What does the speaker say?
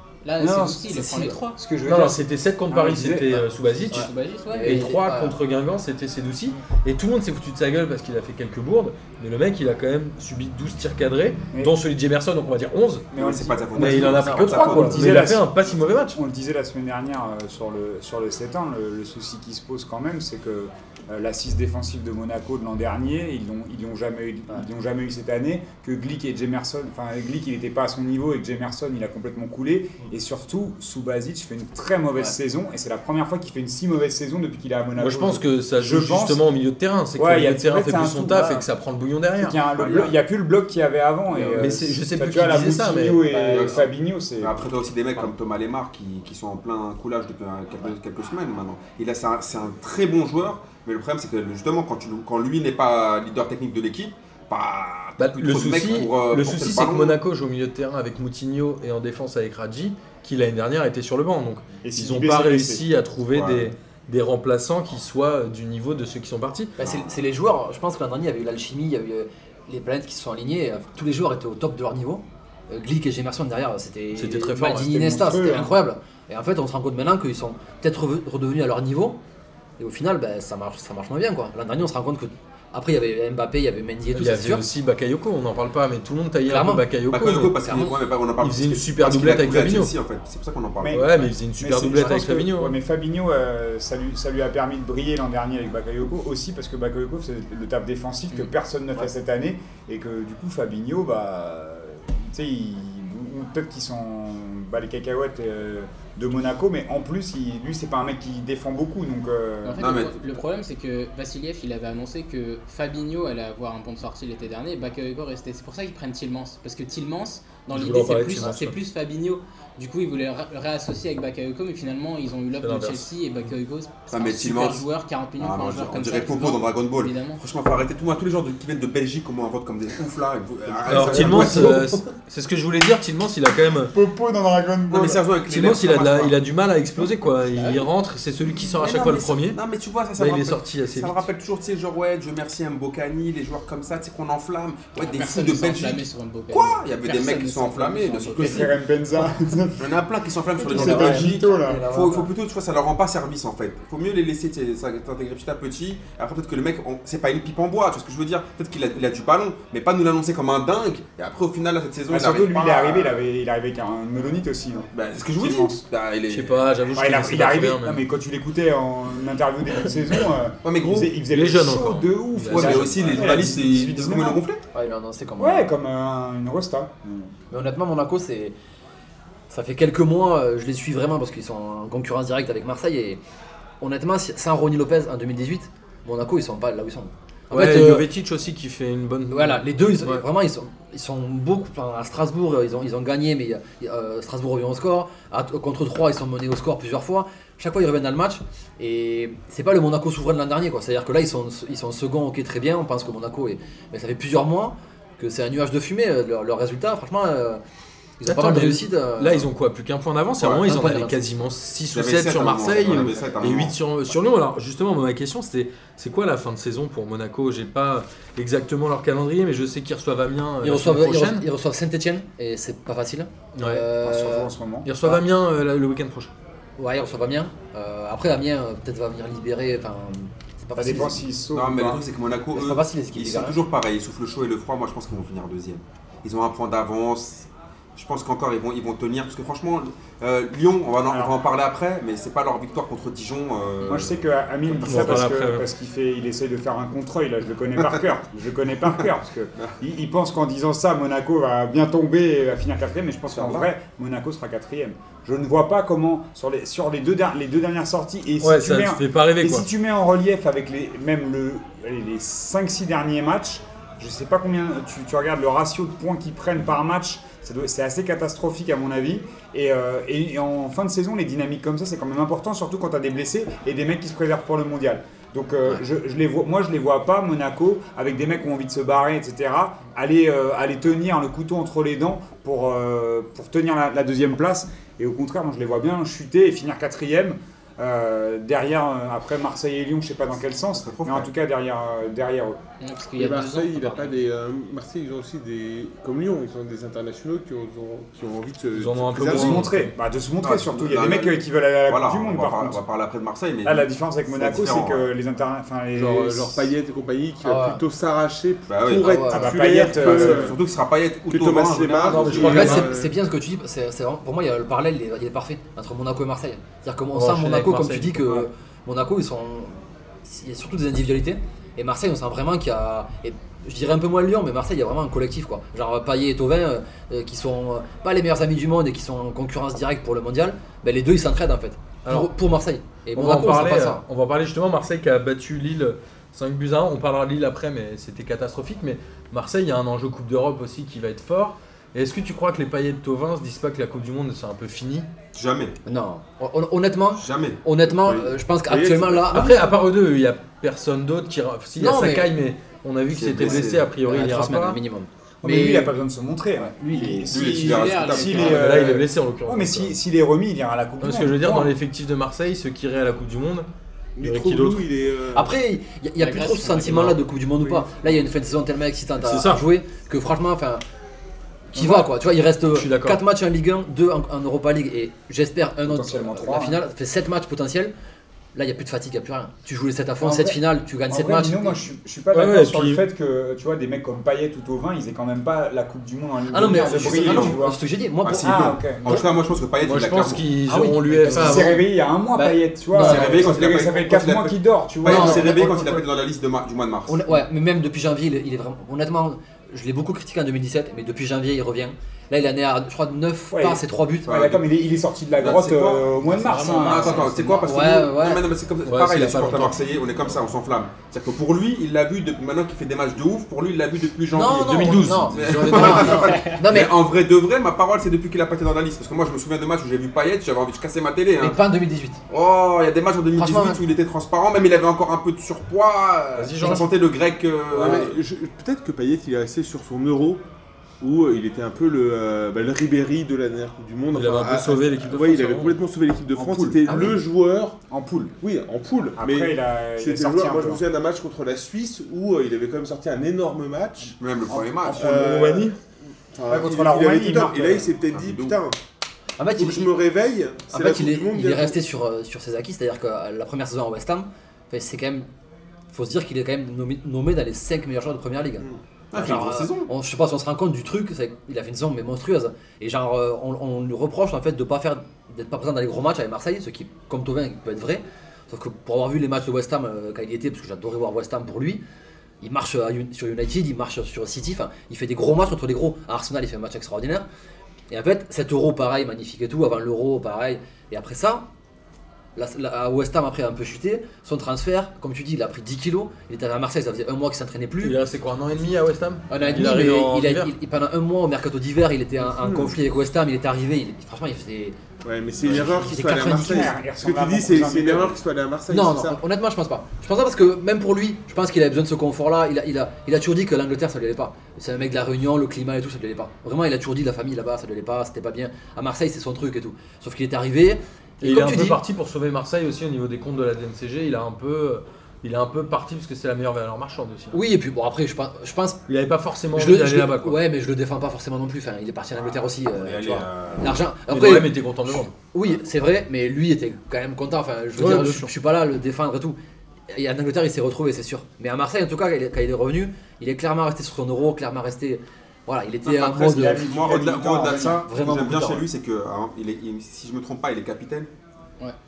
Là, Non, c'est non, aussi, il les c'est prend les Sil. 3. Ce que je veux Non, non, dire, c'était 7 contre Ah, Paris, on disait, c'était euh, bah, Subasic. Subasic, ouais. Et Et- 3 ouais. contre Guingamp, c'était Sedouci. Et tout le monde s'est foutu de sa gueule parce qu'il a fait quelques bourdes. Mais le mec, il a quand même subi 12 tirs cadrés, Oui. Ah, bah, dont celui de Jemerson, donc on va dire 11. mais on le c'est dit- pas ta faute. Mais il en a pris que on 3 on quoi. disait Mais il la- a fait un pas si mauvais match. On le disait la semaine dernière euh, sur le, sur le 7 1 le, le souci qui se pose quand même, c'est que euh, l'assise défensive de Monaco de l'an dernier, ils l'ont ils l'ont jamais, eu- ils l'ont jamais eu cette année, que Glick et Jemerson, enfin Glick il n'était pas à son niveau et que Jemerson il a complètement coulé, Mm. et surtout Subasic fait une très mauvaise Ouais. saison, et c'est la première fois qu'il fait une si mauvaise saison depuis qu'il est à Monaco. Moi je pense que ça Je joue pense- justement au milieu de terrain, c'est que Ouais, le il y a- milieu de terrain en fait, fait c'est plus un son tout, taf ouais. et que ça prend le bouillon derrière. Il y a un- Eh le bloc- il n'y a, plus le bloc qu'il y avait avant. Et, Bah, Mais Bah, c'est- je sais t'as plus tu vois, qui la disait ça, mais- Moutinho et Ouais. Fabinho, c'est. Mais Après, toi aussi des mecs comme Thomas Lemar qui, qui sont en plein coulage depuis un- quelques, quelques semaines maintenant. Il a- C'est un, c'est un très bon joueur, mais le problème c'est que justement, quand, tu, le- quand lui n'est pas leader technique de l'équipe, bah, t'as Bah, plus le trop de mecs souci, pour, euh, le porter souci le c'est que ballon. Monaco joue au milieu de terrain avec Moutinho et en défense avec Radji, qui l'année dernière était sur le banc. Donc et ils Sidibé, n'ont pas c'est blessé. réussi à trouver Ouais. des, des remplaçants qui soient du niveau de ceux qui sont partis. Bah, c'est c'est les joueurs, je pense que l'an dernier il y a eu l'alchimie, il y a eu euh, les planètes qui se sont alignées, euh, tous les joueurs étaient au top de leur niveau. Euh, Glick et Gemerson derrière, c'était C'était très fort, Maldini, ouais, c'était Nesta, monstrueux, c'était hein. incroyable. Et en fait, on se rend compte maintenant qu'ils sont peut-être reve- redevenus à leur niveau. Et au final, bah, ça marche, ça marche moins bien quoi. L'an dernier, on se rend compte que Après, il y avait Mbappé, il y avait Mendy et tout, Il y c'est avait sûr. aussi Bakayoko, on n'en parle pas, mais tout le monde taillait un Clairement. peu Bakayoko. Bakayoko, mais- Bah, parce qu'il clairement. ouais, mais pas- on en parle Il faisait une parce que- super parce qu'il doublette a avec coulé à Fabinho. Chelsea, en fait. C'est pour ça qu'on en parle. Mais- Ouais, mais il faisait une Mais super c'est- je doublette pense avec que- Fabinho. hein. ouais, mais Fabinho, euh, ça, lui, ça lui a permis de briller l'an dernier avec Bakayoko aussi parce que Bakayoko c'est le taf défensif que Mm. personne ne fait cette année et que du coup Fabinho, bah, tu sais, il- on- peut-être qu'ils sont bah, les cacahuètes euh, de Monaco, mais en plus, il- lui, c'est pas un mec qui défend beaucoup, donc. euh, En fait, Non, le, mais- pro- le problème, c'est que Vassiliev, il avait annoncé que Fabinho allait avoir un pont de sortie l'été dernier et Bakayoko restait. C'est pour ça qu'ils prennent Tillmans. Parce que Tillmans, dans Je voulais l'idée, en parler c'est de plus, Tillmans, c'est ouais. plus Fabinho. Du coup, ils voulaient ra- réassocier avec Bakayoko, mais finalement, ils ont eu C'est l'offre de l'inverse. Chelsea et Bakayoko, c'est Ah, un mais super Tillmans- joueur, 40 millions Ah, pour non, un je- joueur on comme ça. dirait qui se Popo vend, dans Dragon Ball. Évidemment. Franchement, faut arrêter tout. Moi, tous les gens de- qui viennent de Belgique, on m'invote comme des oufs là. il faut- Alors arrête, Tillmans, arrête, euh, c'est c'est ce que je voulais dire, Tillmans il a quand même... Popo dans Dragon Ball. Non, mais sérieusement, avec les Tillmans lèvres, il a, de la- ça marche il a du mal à exploser quoi, Ah il oui. rentre, c'est celui qui sort à Mais chaque non, fois le mais premier. c'est- Non, mais tu vois, ça, ça Là me il est rappelle- sorti assez Ça me vite. rappelle toujours, tu sais, genre, ouais, Dieu merci, Mbokani, les joueurs comme ça, tu sais, qu'on enflamme. Ouais, des fous Personne de ne s'est enflammé Belgique. sur un beau cahier. Quoi Il y avait des Personne mecs qui ne sont s'est enflammés, bien sûr que enflammé. si. Frère Mbenza, Il y en a plein qui s'enflamment sur les gens c'est de pas Belgique. Gito là. Faut, faut plutôt, tu vois, ça leur rend pas service en fait. Faut mieux les laisser tu sais, s'intégrer petit à petit. Après, peut-être que le mec, on- c'est pas une pipe en bois, tu vois ce que je veux dire. Peut-être qu'il a, il a du ballon, mais pas nous l'annoncer comme un dingue. Et après, au final, là, cette saison, Bah, il surtout, arrive lui, pas il est à- arrivé, il, avait, il est arrivé avec un melonite aussi. hein. Bah, c'est ce que je vous dis. Tillmans. Bah, il est... Je sais pas, j'avoue je Bah, il, a- connaissais il est pas très arrivé, bien, non, mais- mais quand tu l'écoutais en interview début de saison, euh, Ouais, mais il gros, faisait, il faisait Il est le jeune show encore. de ouf. Il ouais, a- mais aussi les Ouais, journalistes, ils ils 18, disent comment ils l'ont gonflé. Ouais, il a annoncé comme. Ouais, comme euh, un- une rosta. Euh, Mais honnêtement, Monaco, c'est. Ça fait quelques mois, euh, je les suis vraiment parce qu'ils sont en concurrence directe avec Marseille. Et honnêtement, si- sans Ronny Lopez en 2018, Monaco, ils sont pas là où ils sont. En Ouais, fait, euh, Jovetic aussi qui fait une bonne. voilà, les deux, ils, Ouais. vraiment, ils sont, ils sont beaucoup. enfin, à Strasbourg, euh, ils ont, ils ont gagné, mais euh, Strasbourg revient au score. À- contre 3, ils sont menés au score plusieurs fois. Chaque fois, ils reviennent dans le match. Et c'est pas le Monaco souverain de l'an dernier, quoi. C'est-à-dire que là, ils sont, ils sont seconds, ok, très bien. On pense que Monaco est. Mais ça fait plusieurs mois que c'est un nuage de fumée, euh, leur, leur résultat. Franchement, euh, ils ont Attends, pas mal de mais réussite. euh, Là, ils ont quoi Plus qu'un point d'avance. À un Ouais, moment, ils un en point avaient d'avance. quasiment 6 Il y ou avait 7 sept à sur un moment, Marseille on avait sept à un et moment. 8 sur, sur Lyon. Alors, justement, moi, ma question, c'était c'est quoi la fin de saison pour Monaco J'ai pas exactement leur calendrier, mais je sais qu'ils reçoivent Amiens euh, Ils la reçoivent, semaine ils reçoivent- prochaine. ils reçoivent Saint-Etienne et c'est pas facile. Ouais. Euh, Surtout en ce moment. Ils reçoivent Amiens euh, la- le week-end prochain. ouais, ils reçoivent Amiens. Euh, après, Amiens euh, peut-être va venir libérer. Enfin, c'est pas Ça facile. dépend s'ils sautent. Non, ou mais le pas. truc, c'est que Monaco, C'est eux, pas facile les équipes. Euh, Ils les sont gars. toujours pareils, ils soufflent le chaud et le froid. Moi, je pense qu'ils vont finir deuxième. Ils ont un point d'avance. Je pense qu'encore ils vont, ils vont tenir. Parce que franchement, euh, Lyon, on va, en, on va en parler après, mais c'est pas leur victoire contre Dijon. euh, Moi je sais que Amine On dit va ça parce parler après, que- ouais. parce qu'il fait, il essaye de faire un contre-œil là, je le connais par cœur, je le connais par cœur parce que il, il pense qu'en disant ça Monaco va bien tomber et va finir quatrième, mais je pense qu'en va. vrai Monaco sera quatrième. Je ne vois pas comment sur les sur les deux der- les deux dernières sorties et si ouais, tu ça mets te en- fait pas rêver et quoi. si tu mets en relief avec les, même le, allez, les 5-6 derniers matchs, je sais pas combien, tu, tu regardes le ratio de points qu'ils prennent par match, ça doit- c'est assez catastrophique à mon avis. Et, euh, et- et en fin de saison, les dynamiques comme ça, c'est quand même important, surtout quand tu as des blessés et des mecs qui se préservent pour le mondial. Donc euh, je, je les vois, moi je les vois pas Monaco avec des mecs qui ont envie de se barrer etc aller euh, aller tenir le couteau entre les dents pour euh, pour tenir la, la deuxième place et au contraire moi je les vois bien chuter et finir quatrième euh, derrière, euh, après Marseille et Lyon, je sais pas dans quel sens, Ça se trouve, mais en ouais. tout cas derrière, euh, derrière eux. Non, parce qu'il y Et a deux ans, Marseille, il a pardon. pas des, euh, Marseille, ils ont aussi des. Comme Lyon, ils ont des internationaux qui ont, qui ont- qui ont envie de se. Ils en ont un peu de De se se présenter. moins. montrer, bah, de se montrer Ah, surtout. c'est- Il y a non, des mecs mais- euh, qui veulent aller à la voilà, Coupe du Monde on, va par parler, on va contre. parler après de Marseille, mais Là, la différence avec c'est Monaco, c'est différent, que ouais. les interna- enfin les Genre, euh, genre Payet et compagnie qui Ah va ouais. plutôt s'arracher pour Bah oui. être Ah ouais. titulaire Ah bah, Payet, que- euh, surtout que ce sera Payet ou que Thomas Thomas Lemar. Non, mais je ou- crois que Ouais, euh, c'est c'est bien ce que tu dis, c'est c'est vraiment- pour moi il y a le parallèle il est, il est parfait entre Monaco et Marseille. C'est-à-dire que on va sent enchaîner Monaco, avec comme tu Marseille. dis que Ouais. Monaco ils sont. Il y a surtout des individualités. Et Marseille on sent vraiment qu'il y a. et je dirais un peu moins Lyon, mais Marseille il y a vraiment un collectif quoi. Genre Payet et Tauvin euh, euh, qui sont euh, pas les meilleurs amis du monde et qui sont en concurrence directe pour le mondial, ben, les deux ils s'entraident en fait. Pour, Alors, pour Marseille. Et On va, en Monaco on sent parler, pas euh, ça. on va parler justement Marseille qui a battu Lille 5 buts à 1. On parlera de Lille après, mais c'était catastrophique. Mais Marseille, il y a un enjeu Coupe d'Europe aussi qui va être fort. Et Est-ce que tu crois que les paillets de Tauvin se disent pas que la Coupe du Monde c'est un peu fini Jamais, euh, Non. Hon- Honnêtement, jamais. honnêtement, Oui. euh, je pense Payet, qu'actuellement c'est- là. Ah Après, à part eux deux, il y a personne d'autre qui. ra- Si, il y a Non, mais- Sakai, mais on a vu qu'il Il est s'était blessé, blessé. a priori, à il euh, trois ira semaines, un pas. minimum. Mais, lui, il a pas besoin de se montrer. ouais. Lui, il est- Si- lui, il est si- titulaire, si- c'est si clair. les, Là, il est euh, blessé en l'occurrence. ouais, mais si- s'il est remis, il ira à la Coupe Non, du ce Monde. que je veux dire, dans Point. l'effectif de Marseille, ceux qui iraient à la Coupe du Monde, Il Il y est a trop qui d'autre doux, il est. euh, Après, il n'y a, La plus Grèce, trop ce on va sentiment là dire. de Coupe du Monde Oui. ou pas. Là, il y a une fin de saison tellement excitante C'est à, ça. à jouer que franchement, enfin, qui va quoi. Tu vois, il reste Je suis d'accord. 4 matchs en Ligue 1, 2 en, en Europa League et j'espère un autre. Potentiellement euh, trois, La finale, ça fait 7 matchs potentiels. Là, il n'y a plus de fatigue, il n'y a plus rien. Tu joues les 7 à fond, En 7 vrai- finales, tu gagnes En 7 vrai, matchs. Mino, moi, je suis- je suis pas Ouais, d'accord ouais, sur puis- le fait que tu vois des mecs comme Payet ou Thauvin, ils aient quand même pas la Coupe du Monde en ligne. Ah non, mais de mire de c'est briller, ah non, tu vois. c'est ce que j'ai dit. Moi, Ah, pour- si. Ah, ok. En tout cas, moi je pense que Payet, Moi, il je a pense clairement. qu'ils Ah oui, auront mais Il l'UEFA s'est avant. réveillé il y a un mois, Bah, Payet, tu vois. bah, il s'est réveillé quand il a pas- Ça fait quand 4 il a mois pas- qu'il dort, tu vois. Payet, Ouais, il non, s'est mais- réveillé quand il a fait dans la liste de ma- du mois de mars. on- ouais, mais même depuis janvier, il, est- il est vraiment. Honnêtement, je l'ai beaucoup critiqué en 2017, mais depuis janvier, il revient. Là, il en est à, je crois, 9 Ouais. passes et 3 buts. Ouais, d'accord, mais il est- il est sorti de la Là, grotte c'est quoi euh, au mois de mars. vraiment hein. Non, Ah, attends, attends, c'est quoi Parce que Ouais, nous- ouais. non, mais non, mais c'est comme ça. Ouais, pareil, hein, c'est les la supporters période. marseillais, on est comme ça, on s'enflamme. C'est-à-dire que pour lui, il l'a vu depuis maintenant qu'il fait des matchs de ouf. Pour lui, il l'a vu depuis janvier Non, non, 2012. non. Mais- Non, non, non, mais, mais, en vrai de vrai, ma parole, c'est depuis qu'il a pas été dans la liste. Parce que moi, je me souviens de matchs où j'ai vu Payet, j'avais envie de casser ma télé. mais hein. pas en 2018. Oh, il y a des matchs en 2018 Franchement, ouais. où il était transparent, même il avait encore un peu de surpoids. euh, Vas-y, Je Jean. sentais le grec. euh, Ouais, mais je- Peut-être que Payet il est resté sur son euro où euh, il était un peu le, euh, bah, le Ribéry de la dernière Coupe du Monde. ah, euh, Il avait un peu sauvé l'équipe de ouais, France il avait avant. complètement sauvé l'équipe de En France. poule. C'était Ah oui. le joueur, En poule. oui, en poule. Après, mais il a il est c'était le sorti joueur. un Moi, je peu. hein. me souviens d'un match contre la Suisse où euh, il avait quand même sorti un énorme match. Même le premier match. en- Euh, Roumanie Enfin, Ouais, contre la il- il avait Roumanie, tout il tort. marque, Et là, euh, il s'est peut-être un dit bidon. putain, En fait, faut il, que je me réveille. en C'est la fait, Coupe il, est, du Monde. hein. il est resté sur, euh, sur ses acquis. C'est-à-dire que euh, la première saison à West Ham, enfin, c'est quand même. Faut se dire qu'il est quand même nommé, nommé dans les 5 meilleurs joueurs de première Mm. ligue. Ah, c'est une Genre, grosse euh, saison. on- je sais pas si on se rend compte du truc, c'est- il a fait une saison mais monstrueuse. Et genre, euh, on, on lui reproche en fait de pas faire, d'être pas présent dans les gros matchs avec Marseille, ce qui, comme Tovin, peut être vrai. Sauf que pour avoir vu les matchs de West Ham euh, quand il y était, parce que j'adorais voir West Ham pour lui, il marche à Un- sur United, il marche sur City, enfin, il fait des gros matchs contre les gros. À Arsenal, il fait un match extraordinaire. Et en fait, cet euro, pareil, magnifique et tout, avant l'euro, pareil. Et après ça, la, la- à West Ham, après, a un peu chuté. Son transfert, comme tu dis, il a pris 10 kilos. Il était à Marseille, ça faisait un mois qu'il s'entraînait plus. Il est resté quoi Un an et demi à West Ham Un an et Il demi, arrive mais en il a- hiver. il- il- pendant un mois au mercato d'hiver, il était en, en conflit avec West Ham, il était arrivé, il- franchement, il faisait. Ouais, mais c'est une Ouais, erreur il qu'il fait soit allé à 90. Marseille. Il Ce que ressemble à tu mon dis, c'est cousin c'est une Miguel. erreur qu'il soit allé à Marseille. Non, c'est non, ça honnêtement, je pense pas. Je pense pas parce que même pour lui, je pense qu'il avait besoin de ce confort-là. Il a, il, a, il a toujours dit que l'Angleterre, ça lui allait pas. C'est un mec de la Réunion, le climat et tout, ça lui allait pas. Vraiment, il a toujours dit la famille là-bas, ça lui allait pas, c'était pas bien. À Marseille, c'est son truc et tout. Sauf qu'il est arrivé. Et il est un peu parti pour sauver Marseille aussi au niveau des comptes de la DNCG. Il a un peu, il est un peu parti parce que c'est la meilleure valeur marchande aussi. Oui, et puis bon, après, je pense. Je pense Il n'avait pas forcément je envie le, je d'aller le- là-bas quoi. ouais, mais je le défends pas forcément non plus. Enfin, il est Ah, parti en Angleterre aussi. euh, Et tu allez, vois. euh, L'argent. Après, Après, mais t'es content de le vendre. Oui, c'est vrai, mais lui était quand même content. Enfin, je veux Ouais, dire, bien je, sûr. je suis pas là à le défendre et tout. Et en Angleterre, il s'est retrouvé, c'est sûr. Mais à Marseille, en tout cas, quand il est, quand il est revenu, il est clairement resté sur son euro, clairement resté. Voilà, il était Ah, en après, mode. il a euh, mis- Moi, il a au-delà mis du temps au-delà à de ça, ce que Vraiment j'aime bien beaucoup de chez temps, lui, c'est que, hein, il est- il- si je me trompe pas, il est capitaine. Ouais.